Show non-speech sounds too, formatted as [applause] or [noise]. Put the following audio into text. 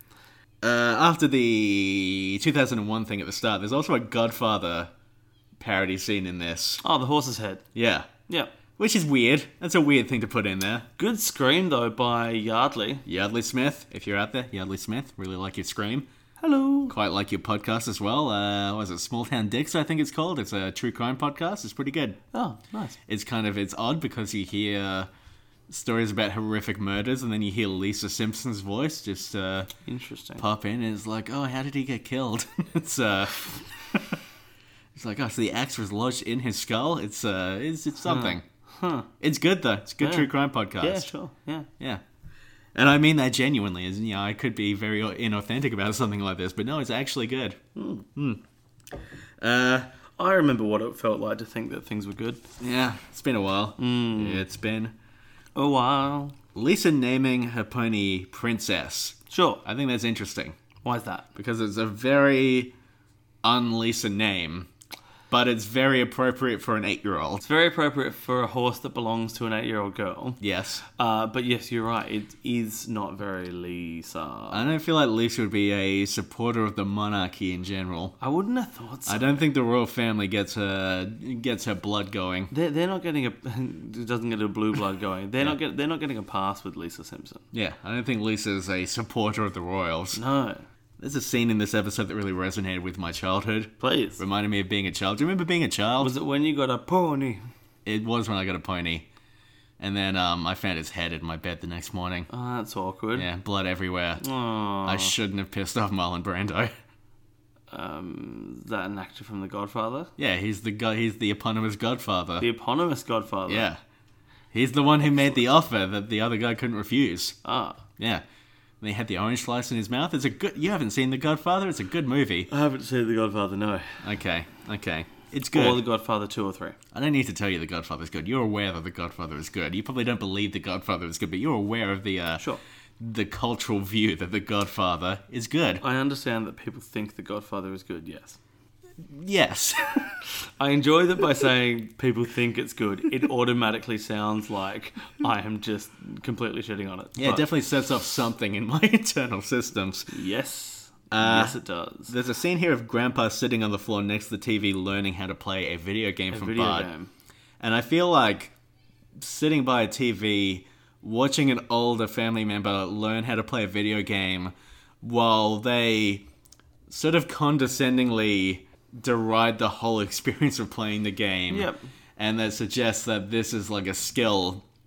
Uh, after the 2001 thing at the start, there's also a Godfather parody scene in this. Oh, the horse's head. Yeah. Yeah. Which is weird. That's a weird thing to put in there. Good scream though by Yardley. Yardley Smith, if you're out there, Yardley Smith, really like your scream. Hello. Quite like your podcast as well. Uh, what is it? Small Town Dicks, I think it's called. It's a true crime podcast. It's pretty good. Oh, nice. it's kind of it's odd because you hear stories about horrific murders and then you hear Lisa Simpson's voice just uh, Interesting. pop in and it's like, oh, how did he get killed? [laughs] it's uh, it's like, oh, so the axe was lodged in his skull. It's uh, it's, it's something. It's good though. It's a good Yeah. true crime podcast. Yeah, sure. Yeah. Yeah. And I mean that genuinely, as in, you know, I could be very inauthentic about something like this, but no, it's actually good. I remember what it felt like to think that things were good. Yeah, Mm. it's been a while. It's been A while. Lisa naming her pony Princess. Sure. I think that's interesting Why is that? because it's a very un-Lisa name, but it's very appropriate for an eight-year-old. It's very appropriate for a horse that belongs to an eight-year-old girl. Yes, Uh, but yes, you're right. It is not very Lisa. I don't feel like Lisa would be a supporter of the monarchy in general. I wouldn't have thought so. I don't think the royal family gets her gets her blood going. They're, they're not getting a [laughs] doesn't get a blue blood going. They're not get, they're not getting a pass with Lisa Simpson. Yeah, I don't think Lisa's a supporter of the royals. No, There's a scene in this episode that really resonated with my childhood. please. Reminded me of being a child. Do you remember being a child? Was it when you got a pony? it was when I got a pony. And then um, I found his head in my bed the next morning. Oh, that's awkward. Oh, Yeah, blood everywhere. Aw, I shouldn't have pissed off Marlon Brando. [laughs] um, is that an actor from The Godfather? Yeah, he's the go- he's the eponymous Godfather. The eponymous Godfather. Yeah, he's the one who made the offer that the other guy couldn't refuse. Ah, Yeah, and he had the orange slice in his mouth. It's a good. You haven't seen The Godfather? It's a good movie. I haven't seen The Godfather. No. Okay, okay, it's good. Or The Godfather two or three. I don't need to tell you The Godfather's good. You're aware that The Godfather is good. You probably don't believe The Godfather is good, but you're aware of the uh, Sure. the cultural view that The Godfather is good. I understand that people think The Godfather is good. Yes. [laughs] yes. uh, I enjoy that by saying [laughs] people think it's good. It automatically sounds like I am just completely shitting on it. yeah, it But definitely sets off something in my [laughs] internal systems. Uh, Yes. yes, it does. There's a scene here of Grandpa sitting on the floor next to the TV learning how to play a video game from Video Bard. game. And I feel like sitting by a TV, watching an older family member learn how to play a video game while they sort of condescendingly deride the whole [laughs] experience of playing the game. Yep. And that suggests that this is like a skill